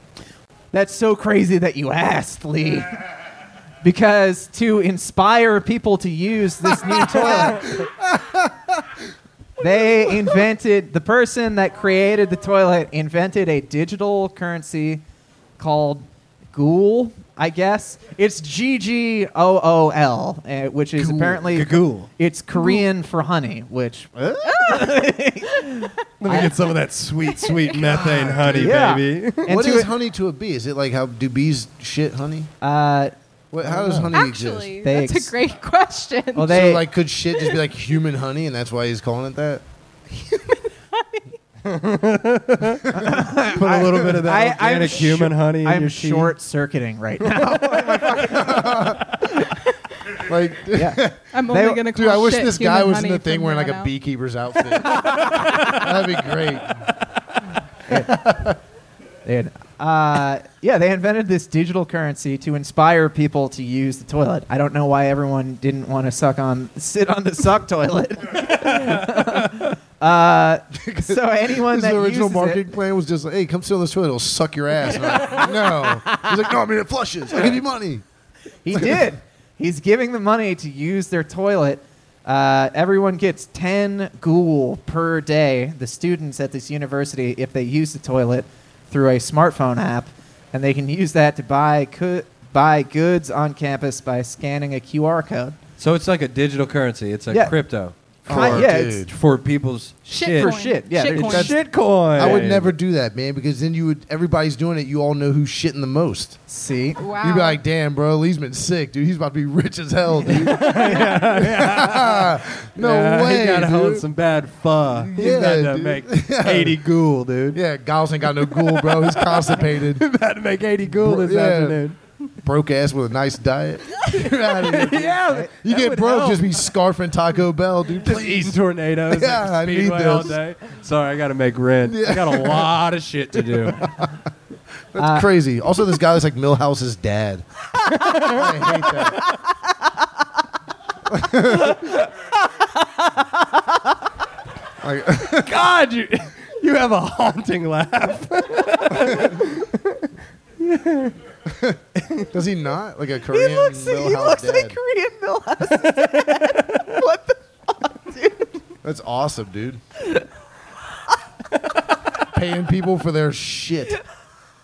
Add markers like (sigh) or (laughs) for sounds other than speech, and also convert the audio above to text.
That's so crazy that you asked, Lee. Because to inspire people to use this (laughs) new toilet, they invented the person that created the toilet invented a digital currency called Ghoul, I guess. It's G G O O L, uh, which is apparently Ghoul. it's Korean for honey, which Let me get (laughs) some of that sweet, sweet methane honey, Yeah. baby. and what to is it- honey to a bee? Is it like how do bees shit honey? uh, What, how does honey Actually, exist? They that's ex- a great question. well they so like, could shit just be like human honey, and that's why he's calling it that? Put a little (laughs) bit of that I- I'm organic sh- human honey in I'm your tea. short circuiting (laughs) right now. Like, (laughs) yeah. I'm They- only gonna call dude, I wish shit this guy human was in honey the thing from wearing here like on a out. beekeeper's outfit. That'd be great. They had, uh, yeah, they invented this digital currency to inspire people to use the toilet. I don't know why everyone didn't want to suck on sit on the suck toilet. (laughs) uh, so anyone His that original uses marketing it, plan was just like, hey, come sit on this toilet, it'll suck your ass. And I'm like, no. He's like, no, I mean, it flushes. I'll give you money. he did. He's giving the money to use their toilet. Uh, everyone gets 10 ghoul per day, the students at this university, if they use the toilet through a smartphone app. And they can use that to buy, co- buy goods on campus by scanning a QR code. So it's like a digital currency. It's a Yeah. crypto Kind- For- yeah, dude. it's for people's Shit shit. for Coin. shit. Yeah, Shit there's- coin. It's Shitcoin. I would never do that, man, because then you would, everybody's doing it, you all know who's shitting the most. See, Wow. You'd be like, damn, bro, Lee's been sick, dude. He's about to be rich as hell, (laughs) dude. (laughs) no Yeah, way. He got dude. held some bad (laughs) pho. He's Yeah, about to dude. make 80 ghoul, dude. Yeah, Giles ain't got no ghoul, bro. (laughs) He's constipated. He's about to make 80 ghoul this Yeah. afternoon. broke ass with a nice diet. You're out of here. dude. (laughs) Yeah. You get would broke, help. just be scarfing Taco Bell, dude. Just (laughs) Please. eating tornadoes. Yeah, at I need Speedway all this. day. Sorry, I got to make rent. (laughs) I got a lot of shit to do. That's crazy. Also, this guy looks like Millhouse's dad. I hate that. (laughs) Like, God, you, you have a haunting laugh. does he not? Like a he Korean looks, he Milhouse looks dad. like Korean Millhouse. That's awesome, dude. Paying people for their shit.